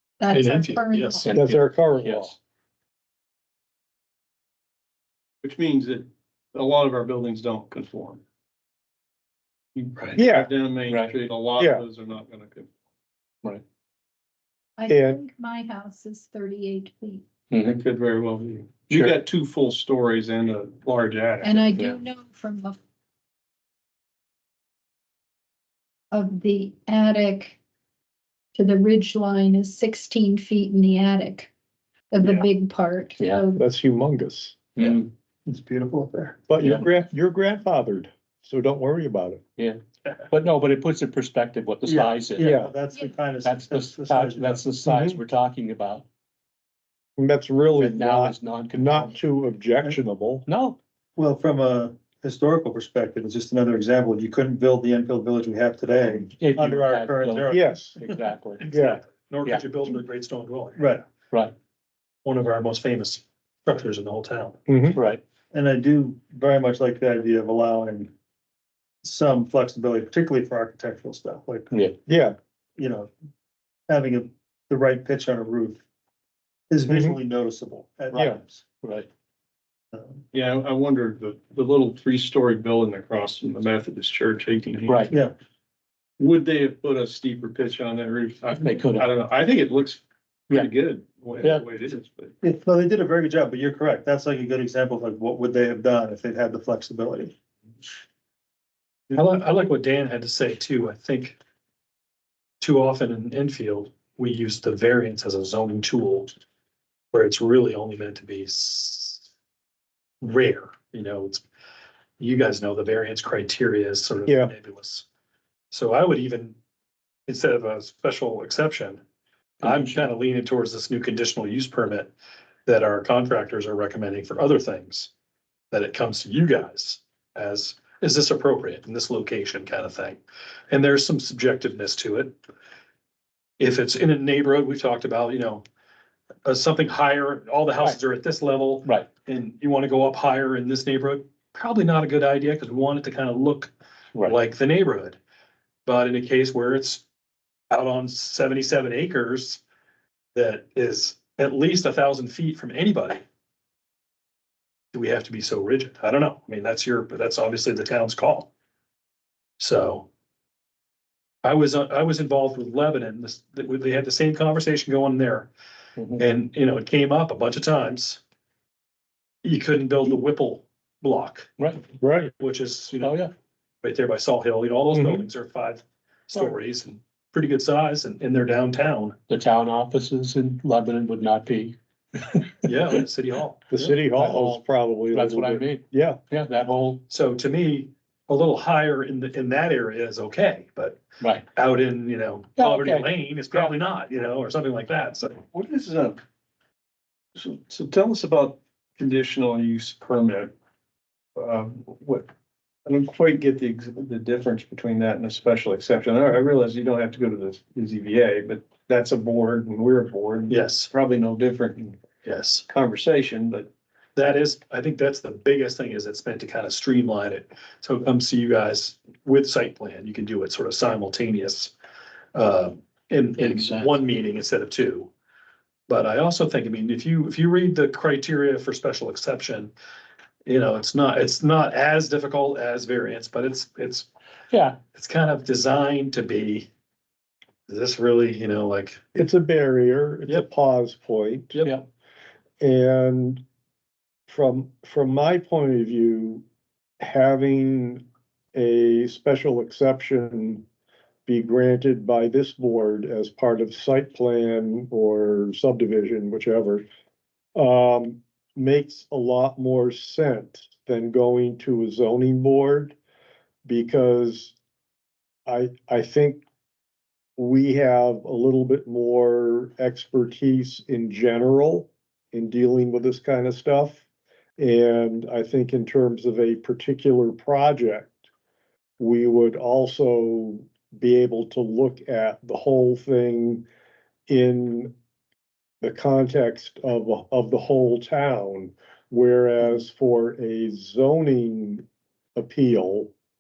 That's It our is, current yes. law. That's our current law. Yes. Which means that a lot of our buildings don't conform. You Right. Yeah, drive Down Main Right. Street, a lot Yeah. of those are not gonna conform. I Yeah. think my house is thirty-eight feet. It could very well be. Sure. You got two full stories and a large attic. And I Yeah. do know from the of the attic to the ridge line is sixteen feet in the attic of the Yeah. big part. Yeah. So that's humongous. Yeah. Mm. It's beautiful up there. But your Yeah. grand, you're grandfathered, so don't worry about it. But no, but it puts in perspective what the Yeah, size is. Yeah. That's the kind of. That's the, size size- of that's the size Mhm. we're talking about. And that's really And now not, it's non-conforming. not too objectionable. No, it. Well, from a historical perspective, it's just another example. You couldn't build the Enfield Village we have today. If you Under our had current built- era. Yes, Exactly, yeah, Nor Yeah. could you build a great stone dwelling. Right. right, One of our most famous structures in the whole town. mhm, right. And I do very much like the idea of allowing some flexibility, particularly for architectural stuff, like, yeah, you know, having a, the right pitch on a roof is Mm-hmm. visually noticeable at Right. times. Right, Um, Yeah, I I wondered, the, the little three-story building across from the Methodist Church eighteen eighty. right. Yeah, Would they have put a steeper pitch on that roof? I, I They could have, don't know. I think it looks pretty good, the way, Yeah. the way it is, but. It- no, they did a very good job, but you're correct. That's like a good example of like, what would they have done if they'd had the flexibility? I like, I like what Dan had to say too. I think too often in Enfield, we use the variance as a zoning tool where it's really only meant to be s- rare, you know, it's, you guys know the variance criteria is sort of Yeah. nebulous. So I would even, instead of a special exception, I'm kind of leaning towards this new conditional use permit that our contractors are recommending for other things. That it comes to you guys as, is this appropriate in this location kind of thing? And there's some subjectiveness to it. If it's in a neighborhood, we've talked about, you know, uh, something higher, all the houses are at this level right, and you want to go up higher in this neighborhood, probably not a good idea because we want it to kind of look right. like the neighborhood. But in a case where it's out on seventy-seven acres that is at least a thousand feet from anybody. Do we have to be so rigid? I don't know. I mean, that's your, but that's obviously the town's call. So. I was, uh, I was involved with Lebanon, this, they had the same conversation going there. Mhm. And, you know, it came up a bunch of times. You couldn't build the Whipple block, Right, right, which is, you know, oh, yeah, right there by Salt Hill, you know, all those Mhm. buildings are five stories and pretty good size and, and they're downtown. the town offices in Lebanon would not be, Yeah, at City Hall. the city hall Hall. is probably. a that's little what I bit- mean, Yeah, yeah, that whole, So to me, a little higher in the, in that area is okay, but right, out in, you know, Yeah, Poverty okay. Lane is probably not, you know, or something like that. So What is a, so, so tell us about conditional use permit. Um, what, I don't quite get the, ex- the difference between that and a special exception. I I realize you don't have to go to the the ZBA, but that's a board and we're a board. It's yes, probably no different in yes, conversation, but that is, I think that's the biggest thing is it's meant to kind of streamline it. So come see you guys with site plan. You can do it sort of simultaneous. uh, in, in Exactly. one meeting instead of two. But I also think, I mean, if you, if you read the criteria for special exception, you know, it's not, it's not as difficult as variance, but it's, it's, yeah, it's kind of designed to be, is this really, you know, like, it's a barrier, it's a Yep. pause point. Yep. Yep. And from, from my point of view, having a special exception be granted by this board as part of site plan or subdivision, whichever, um, makes a lot more sense than going to a zoning board because I, I think we have a little bit more expertise in general in dealing with this kind of stuff. And I think in terms of a particular project, we would also be able to look at the whole thing in the context of, of the whole town. Whereas for a zoning appeal,